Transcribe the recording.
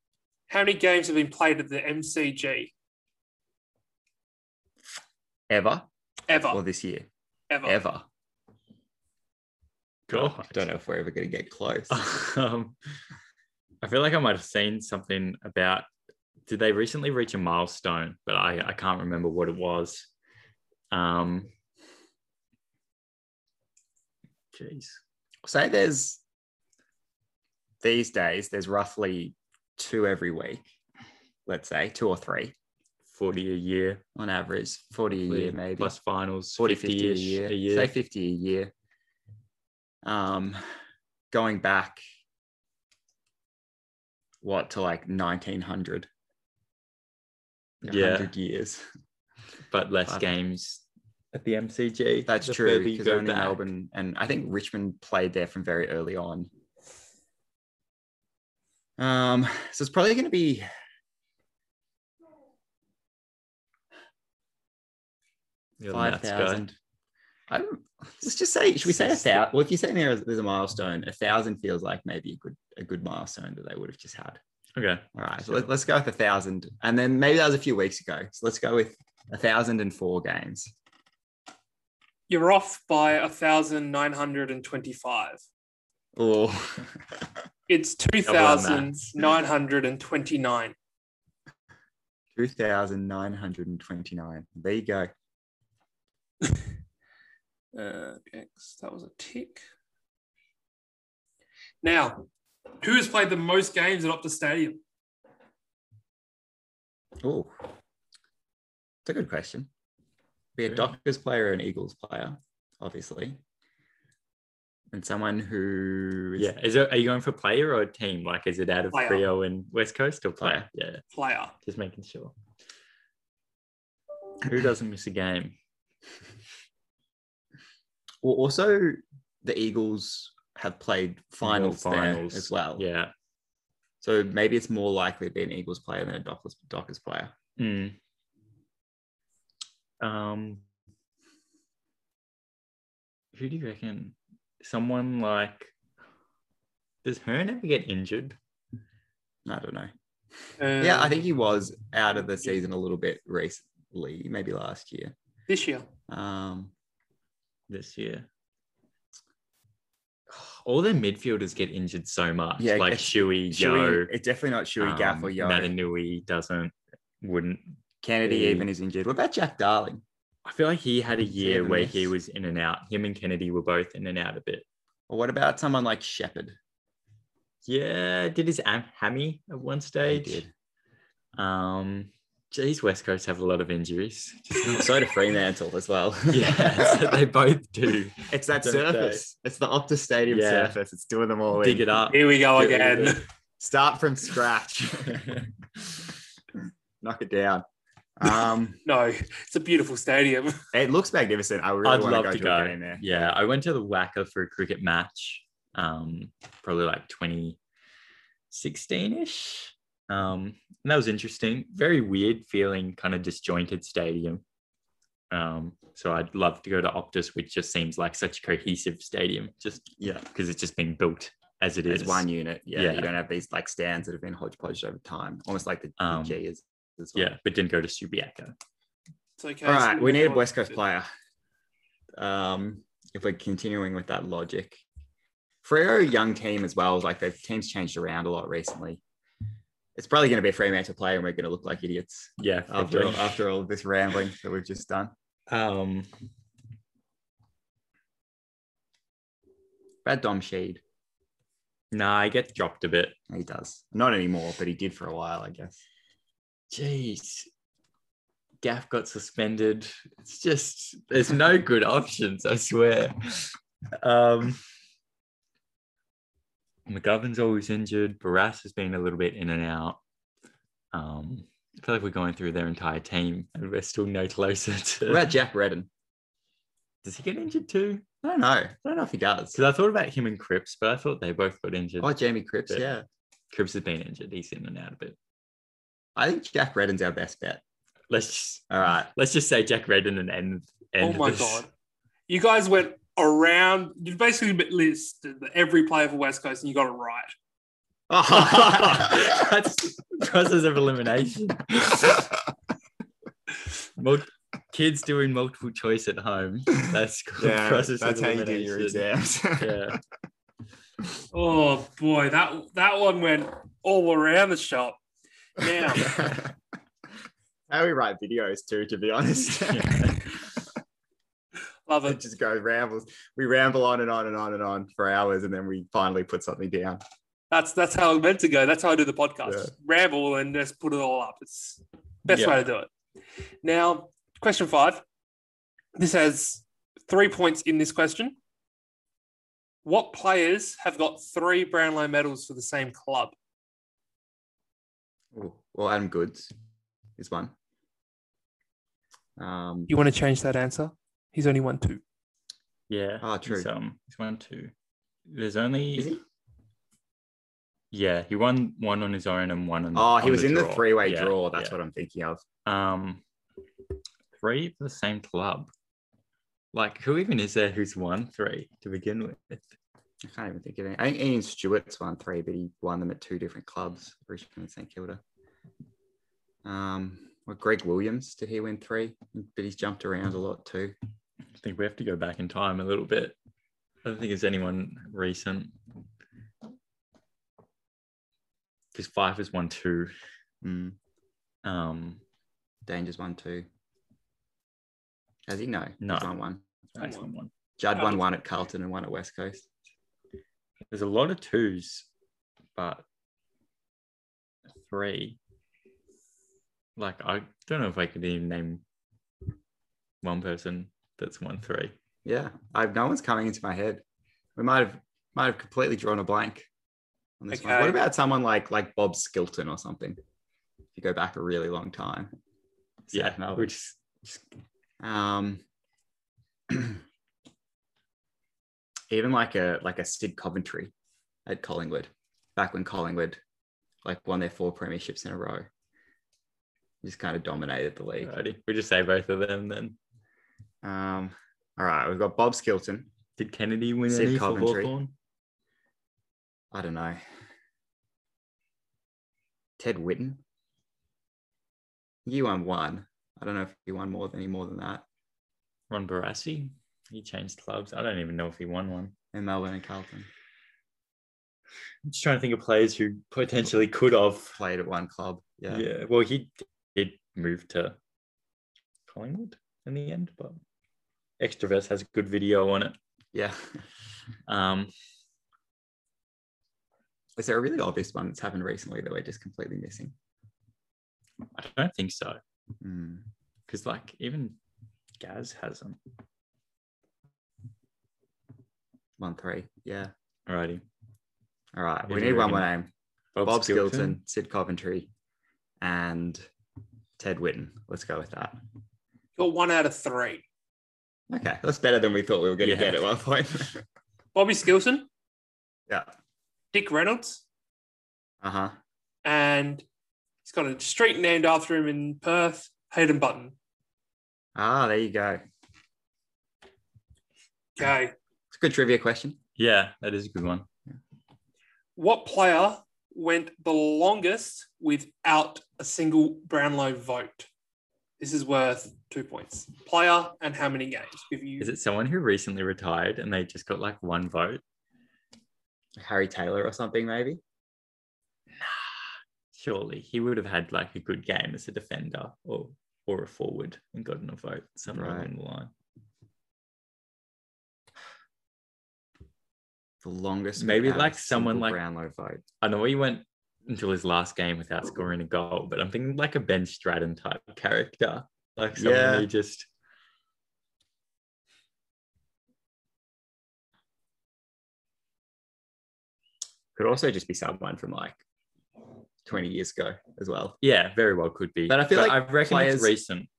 How many games have been played at the MCG Ever ever? or this year? ever. Ever. God. I don't know if we're ever going to get close. um, I feel like I might have seen something about. Did they recently reach a milestone? But I, I can't remember what it was. Um, jeez. Say there's these days, there's roughly two every week, let's say two or three 40 a year, on average, 40 a year maybe. plus finals, 40, 50 50 a year. a year. Say 50 a year. Um, going back, what, to like 1900? Yeah. 100 years. but less But- games at the MCG. That's the true because only back. Melbourne and I think Richmond played there from very early on. Um, so it's probably going to be. You're the Five maths guy. thousand. I don't. Let's just say. Should we say a thousand? Well, if you're saying there is- there's a milestone, a thousand feels like maybe a good a good milestone that they would have just had. Okay. All right, so let, let's go with a thousand, and then maybe that was a few weeks ago. So let's go with a thousand and four games. You're off by a thousand nine hundred and twenty-five. Oh, It's two Double on that. thousand nine hundred and twenty-nine. two thousand nine hundred and twenty-nine. There you go. Uh, X, that was a tick. Now, who has played the most games at Optus Stadium? Oh, it's a good question. Be a. Dockers player, an Eagles player, obviously, and someone who is Yeah. Is it? Are you going for player or team? Like, is it out of Player. Freo and West Coast or player? Yeah. Player. Just making sure. Who doesn't miss a game? Well, also the Eagles have played finals, More there as well. Yeah. So maybe it's more likely to be an Eagles player than a Dockers, Dockers player. Mm. Um, who do you reckon? Someone like does Hurn ever get injured? I don't know. Uh, Yeah, I think he was out of the season a little bit recently, maybe last year. this year. Um, this year. All their midfielders get injured so much. Yeah, like it's- Shuey, Yo, it's definitely not Shuey Gaff or um, Yo. Naitanui doesn't, wouldn't. Kennedy Hey. even is injured. What about Jack Darling? I feel like he had a year ever where miss? he was in and out. Him and Kennedy were both in and out a bit. Or what about someone like Sheppard? Yeah, did his am- hammy at one He stage. did. Um, geez, West Coast have a lot of injuries. So do Fremantle as well. yeah, they both do. it's that Don't they? surface. It's the Optus Stadium Yeah. surface. It's doing them all. Dig in. it up. Here we go Get again. it. Start from scratch. Knock it down. Um, No, it's a beautiful stadium. it looks magnificent. I really I'd want love to go to go. a game there. Yeah, I went to the WACA for a cricket match, um, probably like 2016 ish. Um, and that was interesting. Very weird feeling, kind of disjointed stadium. Um, so I'd love to go to Optus, which just seems like such a cohesive stadium, just Yeah. because it's just been built as it is. It's one unit. Yeah, Yeah. You don't have these like stands that have been hodgepodge over time, almost like the Um, G is. As well. Yeah, but didn't go to Subiaco. It's okay. All right, so we need a West Coast player. Um, if we're continuing with that logic, Freo, young team as well. Like the team's changed around a lot recently. It's probably going to be a Fremantle player, and we're going to look like idiots Yeah, after all, after all of this rambling that we've just done. um, Brad Dom Sheed, nah, I get dropped a bit. he does not anymore, but he did for a while, I guess. Jeez. Gaff got suspended. It's just there's no good options, I swear. Um McGovern's always injured. Barrass has been a little bit in and out. Um, I feel like we're going through their entire team and we're still no closer to What about Jack Redden? does he get injured too? I don't know. I don't know if he does. Because I thought about him and Cripps, but I thought they both got injured. Oh, Jamie Cripps, But- yeah. Cripps has been injured. He's in and out a bit. I think Jack Redden's our best bet. Let's just All right. let's just say Jack Redden and end. Oh my this. god. You guys went around, you basically listed every player for West Coast and you got it right. That's process of elimination. Mul- kids doing multiple choice at home. That's called yeah, process that's of how you do your elimination. exams. Yeah. Oh boy, that that one went all around the shop. Now, how we write videos too, to be honest. love it it. just goes rambles. We ramble on and on and on and on for hours, and then we finally put something down. That's that's how it's meant to go. That's how I do the podcast. Yeah. Ramble and just put it all up. It's best Yeah. way to do it. Now, question five. This has three points in this question. What players have got three Brownlow medals for the same club? Ooh, well, Adam Goodes is one. Um, You want to change that answer? He's only won two. Yeah. Oh, true. He's, um, he's won two. There's only is he? yeah, he won one on his own and one on. Oh, he on was in the three-way Yeah, draw. That's yeah. what I'm thinking of. Um, three for the same club. Like, who even is there who's won three to begin with? I can't even think of any. I think Ian Stewart's won three, but he won them at two different clubs, Richmond and St Kilda. Um, well, Greg Williams, did he win three? But he's jumped around a lot too. I think we have to go back in time a little bit. I don't think there's anyone recent. Because Fyfe has won two. Mm. Um, Danger's won two. Has he? No. No. He's won one. Nice one, one. Judd won one at Carlton and one at West Coast. There's a lot of twos, but three. Like I don't know if I could even name one person that's won three. Yeah. I've no one's coming into my head. We might have might have completely drawn a blank on this one. Okay. What about someone like like Bob Skilton or something? If you go back a really long time. Yeah, South Melbourne. which Um, even like a like a Sid Coventry at Collingwood, back when Collingwood like won their four premierships in a row, just kind of dominated the league. alrighty. we just say both of them then. Um, all right, we've got Bob Skilton. Did Kennedy win Sid any for Coventry. I don't know. Ted Whitten. You won one. I don't know if he won more than any more than that Ron Barassi? He changed clubs. I don't even know if he won one. in Melbourne and Carlton. I'm just trying to think of players who potentially could have. Played at one club. Yeah. Yeah. Well, he did move to Collingwood in the end, but Extraverse has a good video on it. Yeah. Um, Is there a really obvious one that's happened recently that we're just completely missing? I don't think so Hmm. because, like, even Gaz has them. One three. Yeah. Alrighty. All right. Who we need one more name. Bob, Skilton, Sid Coventry, and Ted Whitten. Let's go with that. Got one out of three. Okay. That's better than we thought we were going to Yeah. get at one point. Bobby Skilton. yeah. Dick Reynolds, Uh huh. and he's got a street named after him in Perth, Haydn Bunton. Ah, there you go. Okay. It's a good trivia question. Yeah, that is a good one. What player went the longest without a single Brownlow vote? This is worth two points. Player and how many games? Give you Is it someone who recently retired and they just got like one vote? Harry Taylor or something, maybe. Surely he would have had like a good game as a defender or or a forward and gotten a vote somewhere Right. along the line. The longest. Maybe like someone single like- Brownlow vote. I know he went until his last game without scoring a goal, but I'm thinking like a Ben Stratton type character, like someone Yeah. who just Could also just be someone from like 20 years ago as well. yeah, very well could be. But I feel like I reckon players- it's recent.